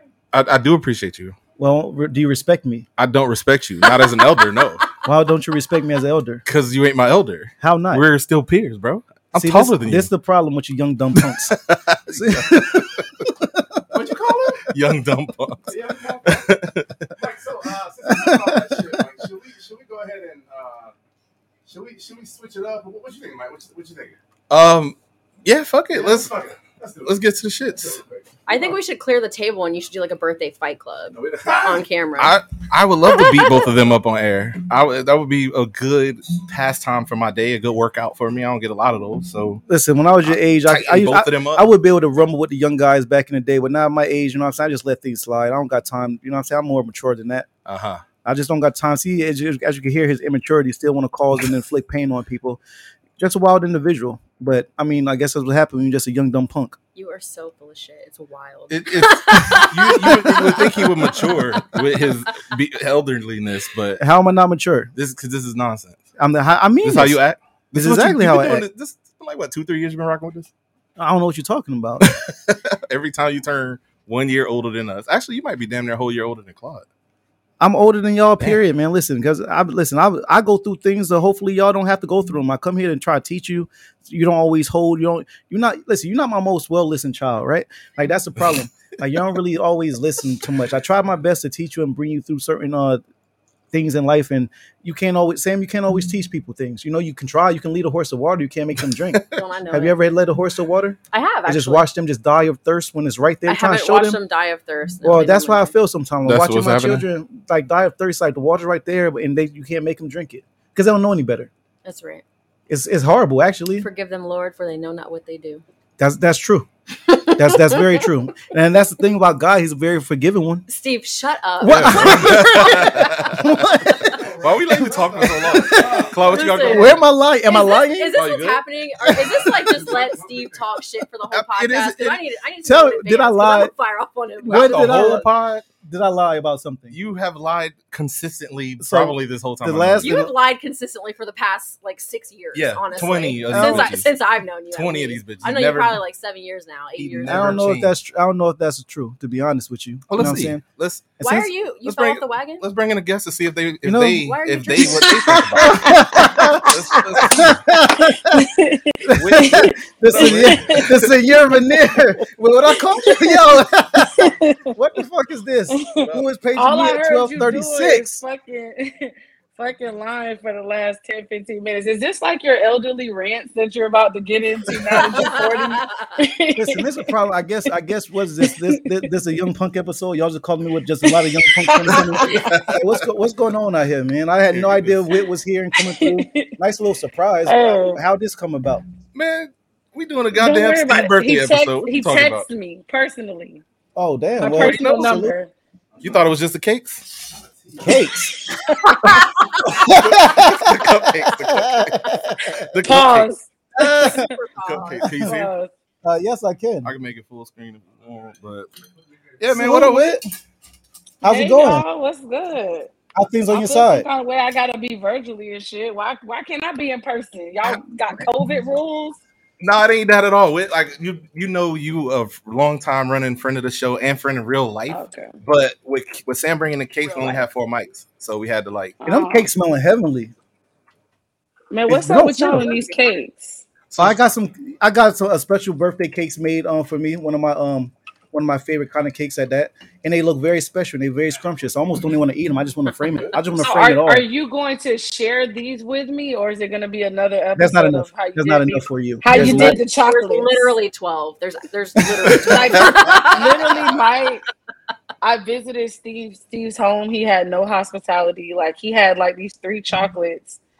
I, I do appreciate you. Well, re- do you respect me? I don't respect you. Not as an elder, no. Why don't you respect me as an elder? Because you ain't my elder. How not? We're still peers, bro. I'm See, taller this, than This you. the problem with you young dumb punks. What you call it? Young dumb punk. Yeah, you know, like so. Uh, since we talking about that shit, like, should we should we go ahead and uh, should we should we switch it up? What, what you think, Mike? What you, what you think? Um, yeah, fuck it. Yeah, Let's fuck it. let's do it. let's get to the Let's do it shits. real quick. I think we should clear the table and you should do like a birthday fight club No, we don't- on camera. I I would love to beat both of them up on air. I would that would be a good pastime for my day, a good workout for me. I don't get a lot of those, so Listen, when I was your age, I, tighten I, both I, of them up. I would be able to rumble with the young guys back in the day, but now at my age, you know what I'm saying? I just let things slide. I don't got time. You know what I'm saying? I'm more mature than that. uh huh. I just don't got time. See, as you, as you can hear, his immaturity still want to cause and inflict pain on people. Just a wild individual. But I mean, I guess that's what happened when you're just a young dumb punk. you are so full of shit. It's wild. It, it's, you, you, would- you would think he would mature with his be- elderliness, but How am I not mature? this because this is nonsense. I'm the. I mean, This is how you act. This is is what exactly how been I doing This, this- like what two three years you've been rocking with this. I don't know what you're talking about. Every time you turn one year older than us, actually you might be damn near a whole year older than Claude. I'm older than y'all. Period, man. Listen, because I listen. I, I go through things that hopefully y'all don't have to go through them. I come here and try to teach you. You don't always hold. You don't. You're not. Listen. You're not my most well listened child, right? Like that's the problem. like you don't really always listen too much. I try my best to teach you and bring you through certain uh things in life, and you can't always. Sam, you can't Mm-hmm. always teach people things. You know, you can try. You can lead a horse to water. You can't make them drink. Don't I know? have you it? ever led a horse to water? I have. I Actually. just watched them just die of thirst when it's right there. I trying haven't to show watched them. them die of thirst. No, Well, they that's don't why I like- feel sometimes That's watching what's my happening? children like die of thirst. Like the water's right there, but and they you can't make them drink it because they don't know any better. That's right. It's it's horrible, actually. Forgive them, Lord, for they know not what they do. That's that's true. That's that's very true. And that's the thing about God; He's a very forgiving one. Steve, shut up. What? Why are we letting you talk for so long, Claude? What you got Listen. going? Where am I lying? Am I is lying? This, is Are this you what's good? happening? Or is this like just let Steve talk shit for the whole Uh, it is- podcast? 'Cause it- I need to, I need to Tell- know in did I advance, 'cause I'm lie? gonna fire off on him. Where did The I whole pod? Did I lie about something? You have lied consistently, So, probably this whole time. the I've known last- You have lied consistently for the past like six years. Yeah, honestly. 20 of these since, I, bitches. since I've known you. at 20 of least. these bitches. I know Never- you probably like seven years now, eight He years. I don't never now. know if changed. that's tr- I don't know if that's true. To be honest with you, Oh, you know let's what I'm see. saying? let's And Why since- are you? You let's fell bring- off the wagon? let's bring in a guest to see if they if You know, they why are you if they drinking? what they think about. it. Let's- let's see. Which- This is this is a year veneer. Well, what I call yo? what the fuck is this? Who is paging All me I at heard twelve you thirty doing is six? fucking, fucking lying for the last 10, 15 minutes. Is this like your elderly rants that you're about to get into now that you're 40? Listen, this is a problem. I guess. I guess was this this this, this a young punk episode? Y'all just calling me with just a lot of young punk. coming through. What's go- what's going on out here, man? I had no idea Wit was here and coming through. Nice little surprise. Oh. How this come about? man, we doing a Don't goddamn worry about Steve it. birthday he text- episode. What he you talking about? texts me personally. Oh My damn! Well, personal knows. number. You thought it was just the cakes? cakes. The cupcakes. The, cup- the cupcakes. Pause. Cupcakes. Can you see? it? Pause. Uh, yes, I can. I can make it full screen if you want, but yeah, man. Salute, What up? With? Wit? How's Hey, it going? y'all, what's good? How things on I your feel some side? kind of way I gotta be virtually and shit. Why why can't I be in person? Y'all got COVID rules? No, it ain't that at all. Wit. Like you, you know, you a long time running friend of the show and friend in real life. Okay. But with with Sam bringing the cakes, we Real only life. had four mics, so we had to like. And them Um, cakes smelling heavenly. Man, what's No, up with chill. y'all and these cakes? So I got some. I got some a special birthday cakes made um for me. One of my um one of my favorite kind of cakes at that, and they look very special. and They very scrumptious. I almost don't even want to eat them. I just want to frame it. I just want to So frame are, it all. are you going to share these with me, or is it going to be another episode That's not enough. of how you That's did not me- enough for you. how There's you not- did the There's chocolate? literally twelve. There's there's literally 12. literally, my I visited Steve Steve's home. He had no hospitality. Like he had like these three chocolates